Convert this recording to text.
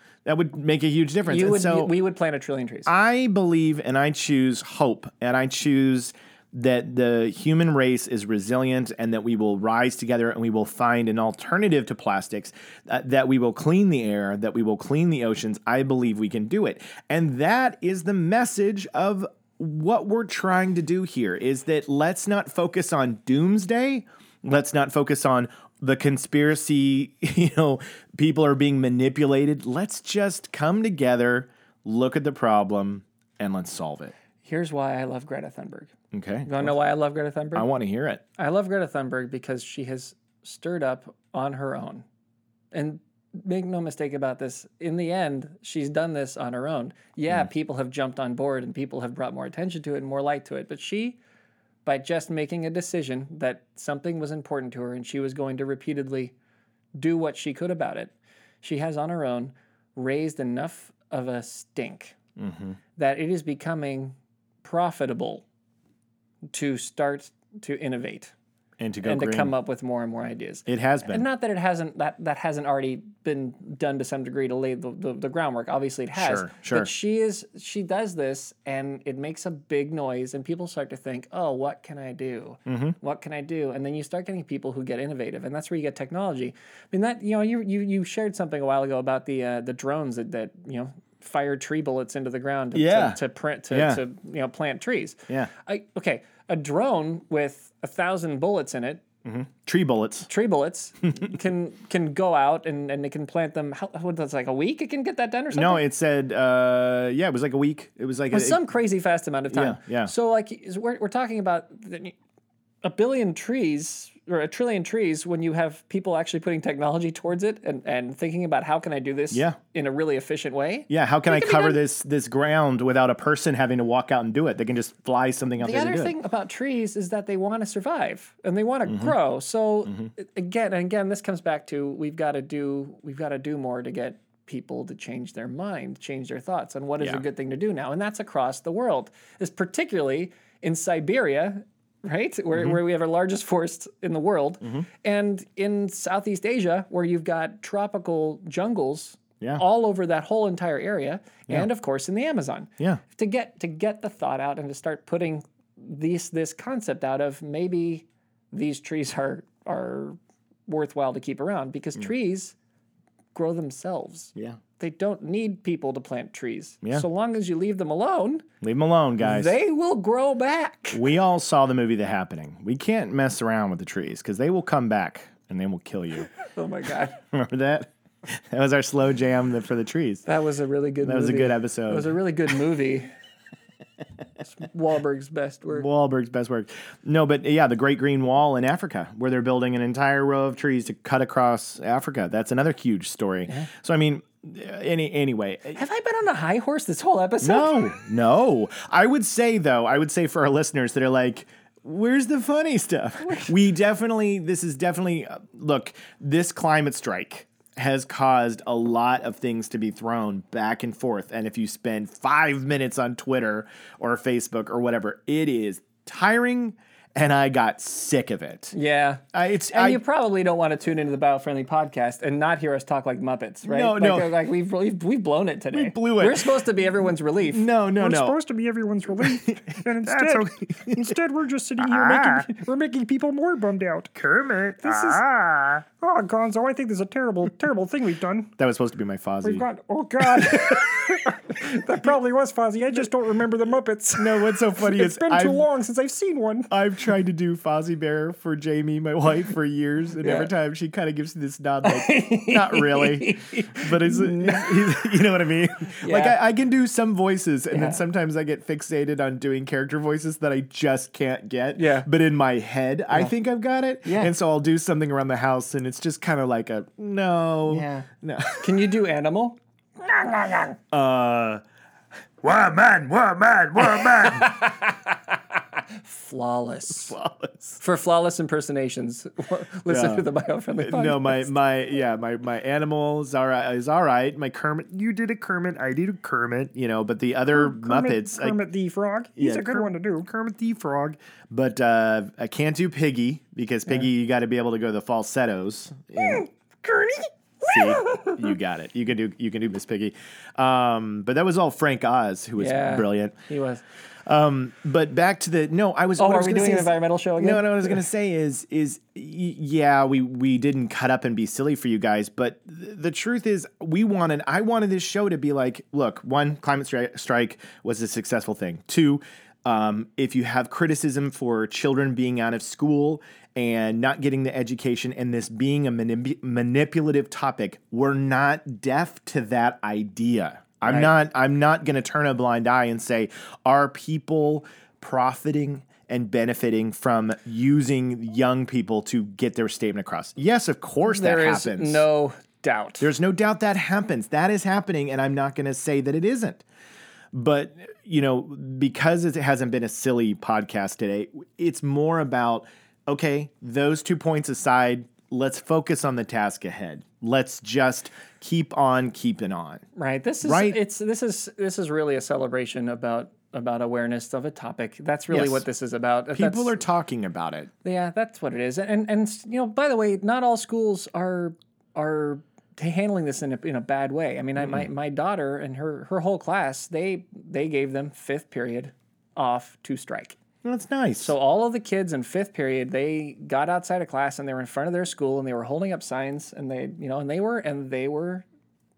that would make a huge difference You And would, so- we would plant a trillion trees. I believe and I choose hope and I choose that the human race is resilient and that we will rise together and we will find an alternative to plastics, uh, that we will clean the air, that we will clean the oceans. I believe we can do it. And that is the message of what we're trying to do here is that let's not focus on doomsday. Let's not focus on the conspiracy, you know, people are being manipulated. Let's just come together, look at the problem, and let's solve it. Here's why I love Greta Thunberg. Okay. You wanna know why I love Greta Thunberg? I want to hear it. I love Greta Thunberg because she has stirred up on her own. And make no mistake about this, in the end, she's done this on her own. Yeah, people have jumped on board and people have brought more attention to it and more light to it, but she by just making a decision that something was important to her and she was going to repeatedly do what she could about it, she has on her own raised enough of a stink that it is becoming profitable to start to innovate And to go and green. to come up with more and more ideas. it has and been. not that it hasn't that that hasn't already been done to some degree to lay the, the, the groundwork. Obviously, it has. Sure, sure. But she is she does this, and it makes a big noise, and people start to think, "Oh, what can I do? Mm-hmm. What can I do?" And then you start getting people who get innovative, and that's where you get technology. I mean, that you know, you you, you shared something a while ago about the uh, the drones that that you know fire tree bullets into the ground to, to- Yeah. to, print to, Yeah. to you know plant trees. Yeah. I, okay, a drone with a thousand bullets in it Tree bullets. tree bullets can can go out and, and they can plant them. How, what, that's like a week. It can get that done or something. No, it said, uh, yeah, it was like a week. It was like a, With some crazy fast amount of time. Yeah, yeah. So like is- we're we're talking about the- a billion trees or a trillion trees when you have people actually putting technology towards it and, and thinking about how can I do this Yeah. in a really efficient way. yeah, how can I can be cover done. this this ground without a person having to walk out and do it? They can just fly something out The there to other do it. thing about trees is that they want to survive and they want to Mm-hmm. grow. So a- again and again, this comes back to we've got to do we've got to do more to get people to change their mind, change their thoughts on what is Yeah. a good thing to do now, and that's across the world. Is particularly in Siberia. Right, where, Mm-hmm. where we have our largest forest in the world, and in Southeast Asia, where you've got tropical jungles Yeah. all over that whole entire area, and of course in the Amazon Yeah. to get to get the thought out and to start putting these this concept out of maybe these trees are are worthwhile to keep around because trees grow themselves. Yeah. They don't need people to plant trees. Yeah. So long as you leave them alone, Leave them alone, guys. they will grow back. we all saw the movie The Happening. We can't mess around with the trees because they will come back and they will kill you. Oh my god. Remember that? That was our slow jam th- for the trees. That was a really good That was a good episode. It was a really good movie. Wahlberg's best work. Wahlberg's best work. No, but yeah, the Great Green Wall in Africa, where they're building an entire row of trees to cut across Africa. That's another huge story. So I mean, any anyway, Have I been on a high horse this whole episode? no, no. I would say though, I would say for our listeners that are like, where's the funny stuff? We definitely, this is definitely, uh, look, this climate strike has caused a lot of things to be thrown back and forth. And if you spend five minutes on Twitter or Facebook or whatever, it is tiring. And I got sick of it. Yeah. I, it's and I, you probably don't want to tune into the biofriendly podcast and not hear us talk like Muppets, right? No, like, no. they're Like we've, we've we've blown it today. We blew it. We're supposed to be everyone's relief. no, no, We're no. supposed to be everyone's relief, and instead, instead we're just sitting here Ah. making we're making people more bummed out. Kermit, this Ah. is oh Gonzo, I think this is a terrible, terrible thing we've done. that was supposed to be my Fozzie. We've got oh god, that probably was Fozzie. I just don't remember the Muppets. no, what's so funny It's is been I've- too long since I've seen one. I've tried to do Fozzie Bear for Jamie, my wife, for years, and every time she kind of gives me this nod, like, not really, but it's, it's- you know what I mean. Like Yeah. I, I can do some voices, and Yeah. then sometimes I get fixated on doing character voices that I just can't get. Yeah. But in my head, I think I've got it, Yeah. and so I'll do something around the house, and it's just kind of like a no, Yeah. no. Can you do animal? Uh, Woman, woman, woman. Flawless. For flawless impersonations, listen Yeah. to the biofriendly podcast. no, my my yeah, my my animals are is all right. My Kermit, you did a Kermit, I did a Kermit, you know. But the Oh, other Kermit, Muppets, I, Kermit the Frog. He's Yeah, a good Kerm- one to do. Kermit the Frog. But uh, I can't do Piggy because Piggy, you got to be able to go the falsettos. And see, you got it. You can do you can do Miss Piggy. Um, but that was all Frank Oz, who was Yeah. brilliant. He was. But back to the no, I was. Oh, what I are was we gonna doing say an is- environmental show again? No, no. What I was gonna say is, is y- yeah, we we didn't cut up and be silly for you guys, but th- the truth is, we wanted, I wanted this show to be like, look, one, climate stri- strike was a successful thing. Two, um, if you have criticism for children being out of school and not getting the education, and this being a manip- manipulative topic, we're not deaf to that idea. I'm not. I'm not going to turn a blind eye and say, "Are people profiting and benefiting from using young people to get their statement across?" Yes, of course There that is happens. no doubt. There's no doubt that happens. That is happening, and I'm not going to say that it isn't. But you know, because it hasn't been a silly podcast today, it's more about okay, those two points aside. Let's focus on the task ahead. Let's just keep on keeping on. Right. This is Right? it's this is this is really a celebration about about awareness of a topic. That's really Yes. what this is about. If People that's- are talking about it. Yeah, that's what it is. And and you know, by the way, not all schools are are t- handling this in a in a bad way. I mean, I, Mm-hmm. my my daughter and her her whole class, they they gave them fifth period off to strike. Well, that's nice. So all of the kids in fifth period, they got outside of class and they were in front of their school and they were holding up signs and they, you know, and they were and they were,